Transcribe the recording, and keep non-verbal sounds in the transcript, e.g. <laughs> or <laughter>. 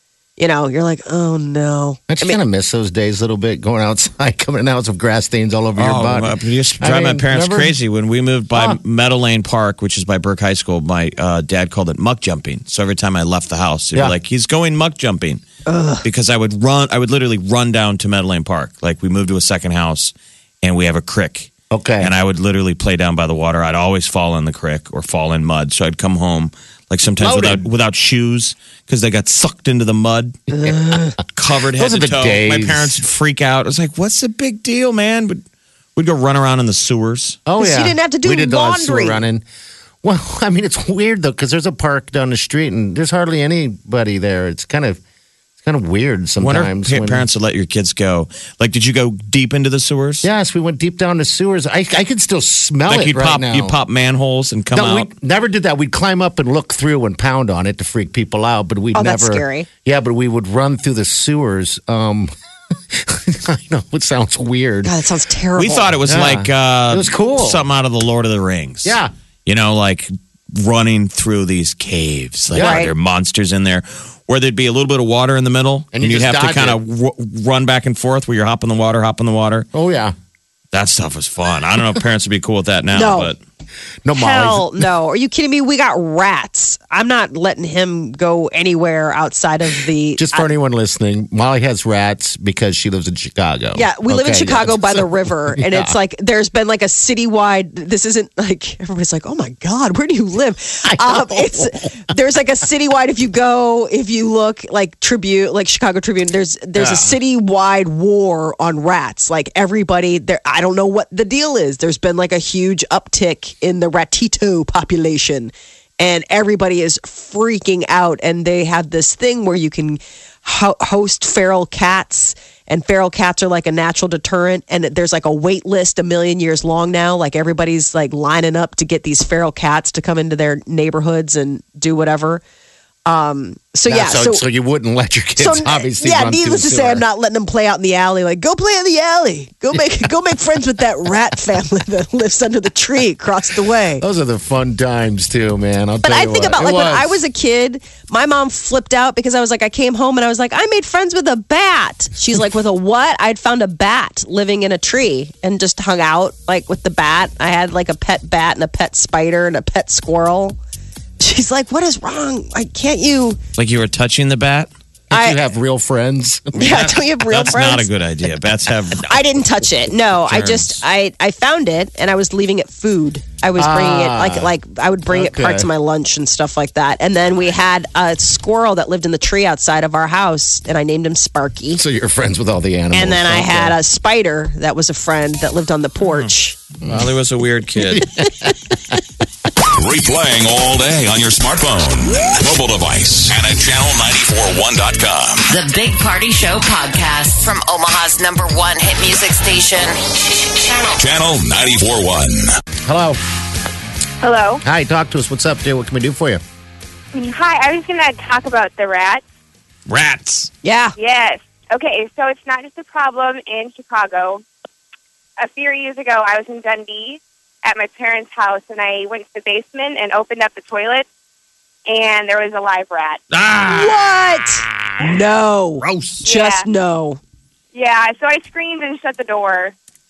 You know, you're like, oh no. I just kind of miss those days a little bit, going outside, <laughs> coming in the house with grass stains all over your Oh, body. uh, it used to I drive my mean, parents remember- crazy when we moved by Huh. Meadow Lane Park, which is by Burke High School. My uh, dad called it muck jumping. So every time I left the house, he'd Yeah. be like, "He's going muck jumping," because I would run. I would literally run down to Meadow Lane Park. Like we moved to a second house, and we have a creek. Okay. And I would literally play down by the water. I'd always fall in the creek or fall in mud. So I'd come home like sometimes Loaded. without without shoes because they got sucked into the mud, <laughs> covered head Those are to the toe. My days. parents would freak out. I was like, "What's the big deal, man?" But we'd go run around in the sewers. Oh 'Cause yeah, you didn't have to do we did the laundry. sewer running. Well, <laughs> I mean, it's weird though because there's a park down the street and there's hardly anybody there. It's kind of it's kind of weird sometimes. if pa- when- parents would let your kids go. Like, did you go deep into the sewers? Yes, we went deep down the sewers. I I could still smell Like it you'd right pop, now. you pop manholes and come No, out. we never did that. We'd climb up and look through and pound on it to freak people out, but we Oh, never. that's scary. Yeah, but we would run through the sewers. Um, <laughs> I know it sounds weird. God, that sounds terrible. We thought it was Yeah. like uh, It was cool. something out of the Lord of the Rings. Yeah. you know, like running through these caves. Like Yeah. Right. there are monsters in there. Where there'd be a little bit of water in the middle, And and, you you'd have to kind of r- run back and forth where you're hopping the water, hopping the water. Oh yeah, That stuff was fun. I don't know if parents would be cool with that now, No. but no Molly. Hell no. Are you kidding me? We got rats. I'm not letting him go anywhere outside of the. Just for anyone listening, Molly has rats because she lives in Chicago. Yeah, we live in Chicago yeah. by the <laughs> river, and Yeah. it's like there's been like a citywide. This isn't like everybody's like, "Oh my god, where do you live?" Um, it's there's like a citywide. If you go, if you look like Tribune, like Chicago Tribune, there's there's a citywide war on rats. Like everybody there, I don't know what the deal is. There's been like a huge uptick in the ratito population, and everybody is freaking out. And they have this thing where you can ho- host feral cats. And feral cats are like a natural deterrent. And there's like a wait list a million years long now. Like everybody's like lining up to get these feral cats to come into their neighborhoods and do whatever um so yeah, so, so you wouldn't let your kids so, <laughs> obviously. yeah needless to say i'm not letting them play out in the alley like go play in the alley go make <laughs> go make friends with that rat family that lives under the tree across the way Those are the fun times too, man. I'll But I think what. about It like when I was a kid, my mom flipped out because I was like, I came home and I was like, I made friends with a bat. She's like, with a what? I'd found a bat living in a tree and just hung out like with the bat. I had like a pet bat and a pet spider and a pet squirrel. She's like, what is wrong? Like, can't you? like you were touching the bat. Did I- you have real friends? <laughs> Yeah, don't you have real That's friends? That's not a good idea. Bats have. <laughs> I didn't touch it. No, I just I I found it and I was leaving it food. I was bringing it like ah, like I would bring okay. it parts of my lunch and stuff like that. And then we had a squirrel that lived in the tree outside of our house, and I named him Sparky. so you're friends with all the animals. And then I Okay. had a spider that was a friend that lived on the porch. Hmm. Molly was a weird kid. <laughs> Replaying all day on your smartphone, mobile device, and at channel941.com. The Big Party Show podcast from Omaha's number one hit music station. Channel. Channel 941. Hello. Hello. Hi. Talk to us. What's up, dear? What can we do for you? Hi, I was going to talk about the rats. Rats. Yeah. Yes. Okay, so it's not just a problem in Chicago. A few years ago, I was in Dundee at my parents' house, and I went to the basement and opened up the toilet, and there was a live rat. Ah, What? No. gross. Just Yeah. no. Yeah, so I screamed and shut the door.